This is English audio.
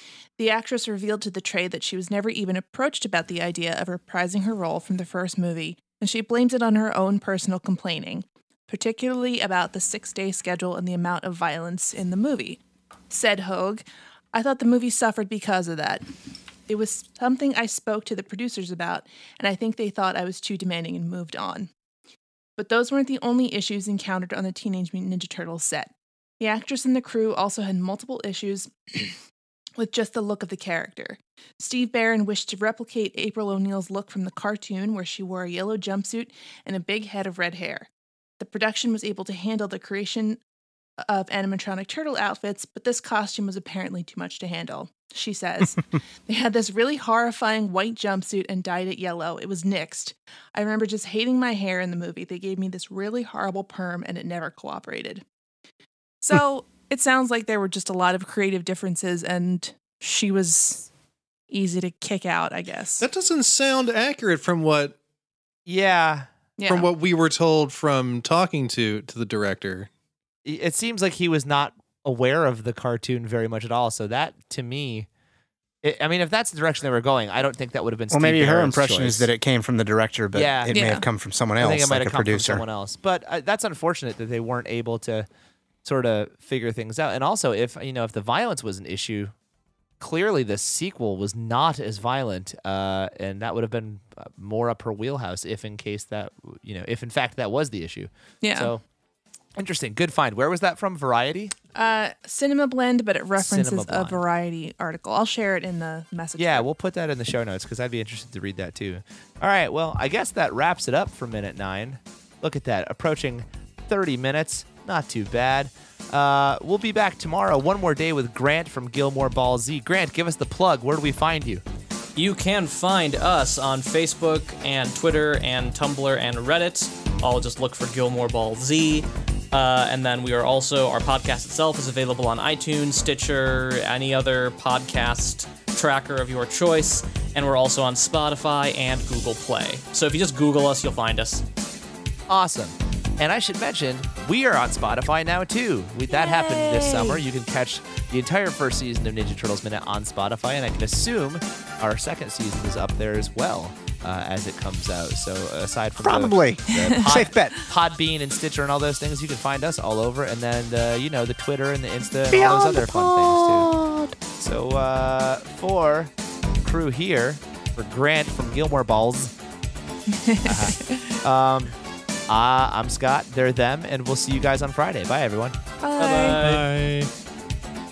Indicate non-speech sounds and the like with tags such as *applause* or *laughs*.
The actress revealed to the trade that she was never even approached about the idea of reprising her role from the first movie, and she blames it on her own personal complaining, particularly about the six day schedule and the amount of violence in the movie. Said Hoag, I thought the movie suffered because of that. It was something I spoke to the producers about, and I think they thought I was too demanding and moved on. But those weren't the only issues encountered on the Teenage Mutant Ninja Turtles set. The actress and the crew also had multiple issues *clears throat* with just the look of the character. Steve Barron wished to replicate April O'Neil's look from the cartoon, where she wore a yellow jumpsuit and a big head of red hair. The production was able to handle the creation of animatronic turtle outfits, but this costume was apparently too much to handle. She says, They had this really horrifying white jumpsuit and dyed it yellow. It was nixed. I remember just hating my hair in the movie. They gave me this really horrible perm and it never cooperated. So it sounds like there were just a lot of creative differences and she was easy to kick out, I guess. That doesn't sound accurate from what yeah. Yeah. from what we were told from talking to to the director. I- It seems like he was not aware of the cartoon very much at all. So that to me it, I mean, if that's the direction they were going, I don't think that would have been. Well, Steve maybe her Barron's impression choice. is that it came from the director, but Yeah. it may Yeah. have come from someone else, I think it might like a have come producer. from someone else. But uh, that's unfortunate that they weren't able to sort of figure things out. And also, if you know, if the violence was an issue, clearly the sequel was not as violent, uh, and that would have been uh, more up her wheelhouse. If in case that you know, if in fact that was the issue, yeah. so. Interesting. Good find. Where was that from? Variety? uh, Cinema Blend, but it references a Blend. variety article. I'll share it in the message. Yeah, group. we'll put that in the show notes because I'd be interested to read that too. All right. Well, I guess that wraps it up for minute nine. Look at that. Approaching 30 minutes. Not too bad. Uh, we'll be back tomorrow, one more day with Grant from Gilmore Ball Z. Grant, give us the plug. Where do we find you? You can find us on Facebook and Twitter and Tumblr and Reddit. All just look for Gilmore Ball Z. Uh, and then we are also, our podcast itself is available on iTunes, Stitcher, any other podcast tracker of your choice. And we're also on Spotify and Google Play. So if you just Google us, you'll find us. Awesome. And I should mention, we are on Spotify now too. We, that happened this summer. You can catch the entire first season of Ninja Turtles Minute on Spotify, and I can assume our second season is up there as well uh, as it comes out. So aside from the- *laughs* Probably. the pod, Safe bet. Podbean and Stitcher and all those things, you can find us all over. And then the, you know the Twitter and the Insta and all those other fun things too. So uh, for crew here, for Grant from Gilmore *laughs* Balls. um, uh, I'm Scott. They're them, and we'll see you guys on Friday. Bye, everyone. Bye. Bye. Bye.